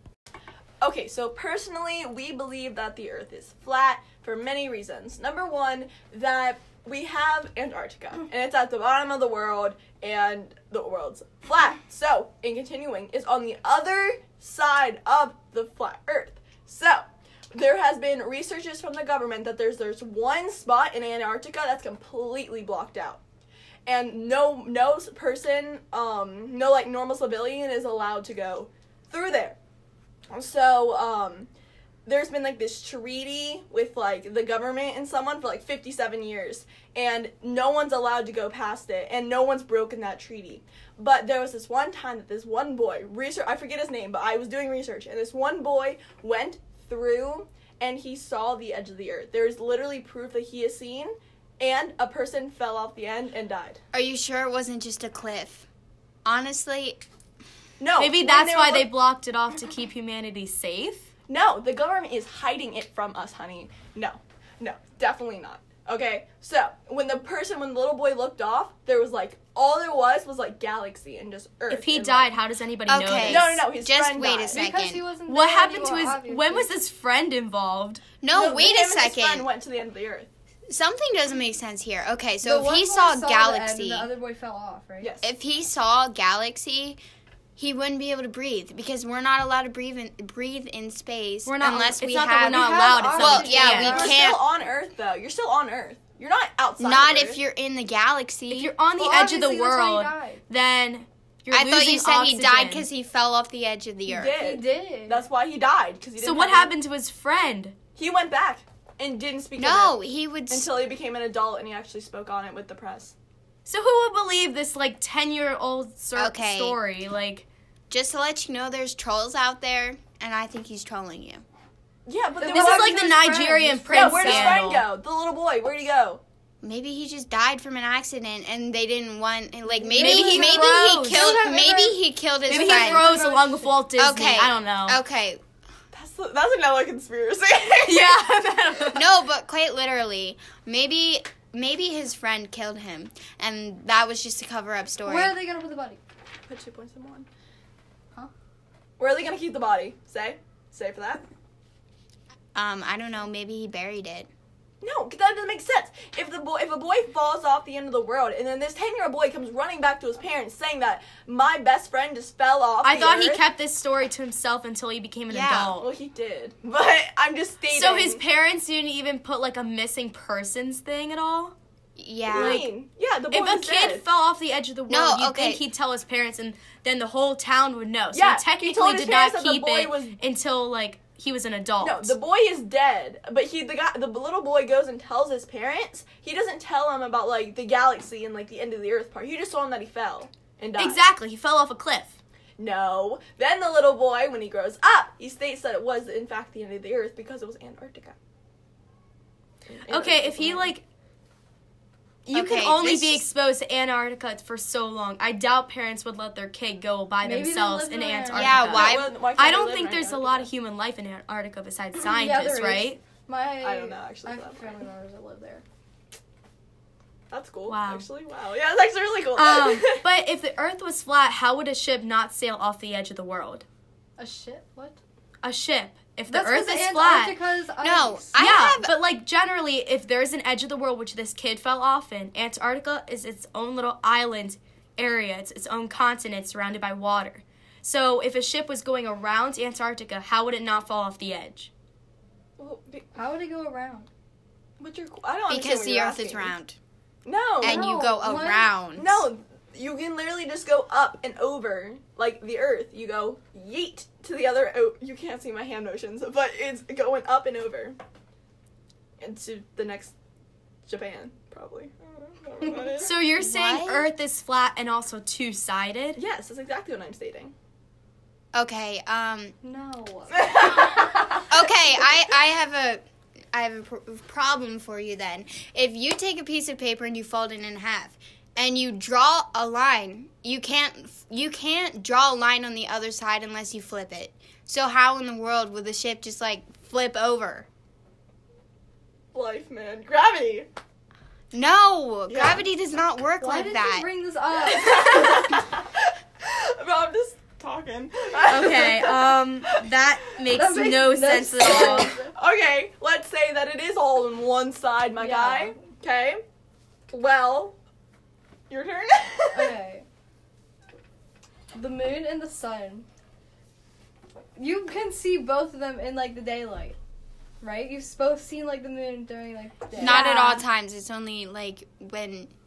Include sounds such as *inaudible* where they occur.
Okay, so personally, we believe that the Earth is flat for many reasons. Number one, that we have Antarctica, and it's at the bottom of the world, and the world's flat. So, in continuing, is on the other side of the flat Earth. So, there has been researches from the government that there's there's one spot in Antarctica that's completely blocked out and no no person um no like normal civilian is allowed to go through there so um there's been like this treaty with like the government and someone for like 57 years and no one's allowed to go past it and no one's broken that treaty but there was this one time that this one boy research i forget his name but i was doing research and this one boy went through and he saw the edge of the earth there is literally proof that he has seen and a person fell off the end and died Are you sure it wasn't just a cliff? Honestly, no Maybe when that's they why were- they blocked it off to keep humanity safe. No, the government is hiding it from us, honey. No, no, definitely not. Okay, so when the person, when the little boy looked off, there was like all there was was like galaxy and just Earth. If he and, died, how does anybody know? like, Okay. no, no, no, his Just friend wait a died. sec. Because second. he wasn't What there happened to anymore, his. obviously. When was his friend involved? no, No, Oh, wait him and a his friend second. went to the end of the Earth. Something doesn't make sense here. Okay, The so if one he boy saw, the end galaxy, and the other boy fell off, right? Yes. if he saw galaxy, he wouldn't be able to breathe because we're not allowed to breathe in, breathe in space We're not. unless it's we not that have we're not We have allowed. It's Well, not that we yeah, can't. we you're can't- still on Earth though. You're still on Earth. You're not outside. not of if Earth. you're in the galaxy. If you're on the Well, edge of the obviously, that's why he world, died. then you're I losing thought you said oxygen. he died because he fell off the edge of the He earth. He did. did. That's why he died. Cause he didn't So what have any- happened to his friend? He went back and didn't speak. No, on it he would. s until he became an adult and he actually spoke on it with the press. So who would believe this like ten year old sir- Okay. story? Like just to let you know, there's trolls out there, and I think he's trolling you. Yeah, but there this was is like the Nigerian yeah. prince Where did his scandal. friend go? The little boy. Where'd he go? Maybe he just died from an accident, and they didn't want. and, Like maybe Maybe he, he maybe froze. he killed. Maybe- Maybe he killed his Maybe he friend. froze along with Walt Disney. Okay. I don't know. Okay, That's that's another conspiracy. *laughs* Yeah. I don't know. no, but quite literally, maybe maybe his friend killed him, and that was just a cover up story. Where are they gonna put the body? Put two points in one. Huh? Where are they gonna keep the body? Say, say for that. um, I don't know. Maybe he buried it. No, 'cause that doesn't make sense. If the boy, if a boy falls off the end of the world, and then this ten-year-old boy comes running back to his parents saying that my best friend just fell off. I the thought he earth." kept this story to himself until he became an Yeah. Well, adult. he did, *laughs* but I'm just stating. So his parents didn't even put like a missing persons thing at all. Yeah. What do you like, mean? yeah, the boy If a was kid dead. fell off the edge of the world, No, you'd okay. think he'd tell his parents, and then the whole town would know. So Yeah, he he technically told his did not parents that the keep boy it was- until like he was an adult. No, the boy is dead, but he the guy the little boy goes and tells his parents. He doesn't tell him about like the galaxy and like the end of the earth part. He just told him that he fell and died. exactly, he fell off a cliff. No. Then the little boy, when he grows up, he states that it was in fact the end of the earth because it was Antarctica. Okay, if he like. You Okay, can only this- be exposed to Antarctica for so long. I doubt parents would let their kid go by Maybe they themselves live in there. Yeah, Antarctica. Yeah, why- I don't think there's a lot of human life in Antarctica *laughs* besides Yeah, there scientists, is. right? My I don't know, actually, I but- have family members that live there. That's cool. Wow. Actually, wow. Yeah, it's actually really cool. *laughs* Um, but if the Earth was flat, how would a ship not sail off the edge of the world? A ship? What? A ship. If the That's 'cause Earth is flat, Antarctica's ice. No, I yeah, have but like generally, if there's an edge of the world, which this kid fell off in, Antarctica is its own little island area. It's its own continent surrounded by water. So if a ship was going around Antarctica, how would it not fall off the edge? Well, be- How would it go around? but you're. I don't understand because what the you're earth is asking. round No. and you No, go what? around. No, you can literally just go up and over like the earth. You go yeet to the other. Oh, you can't see my hand motions, but it's going up and over. And to the next Japan, probably. I don't know, I don't know what it is. So you're saying What? Earth is flat and also two sided? yes, that's exactly what *laughs* I'm stating. Okay. Um. No. okay, Okay. I I have a I have a pr- problem for you then. If you take a piece of paper and you fold it in half, and you draw a line. You can't you can't draw a line on the other side unless you flip it. So how in the world would the ship just like flip over? Life, man. Gravity. *laughs* No, Yeah. gravity does not work Why like did that. you *laughs* bring this up? Bro, I'm just talking. *laughs* Okay, um, *laughs* that makes, That makes no no sense at all. Okay, let's say that it is all on one side, my Yeah. guy. Okay. Well, your turn. *laughs* okay. The moon and the sun. You can see both of them in like the daylight, right? You've both seen like the moon during like the day. Not at Yeah. all times. It's only like when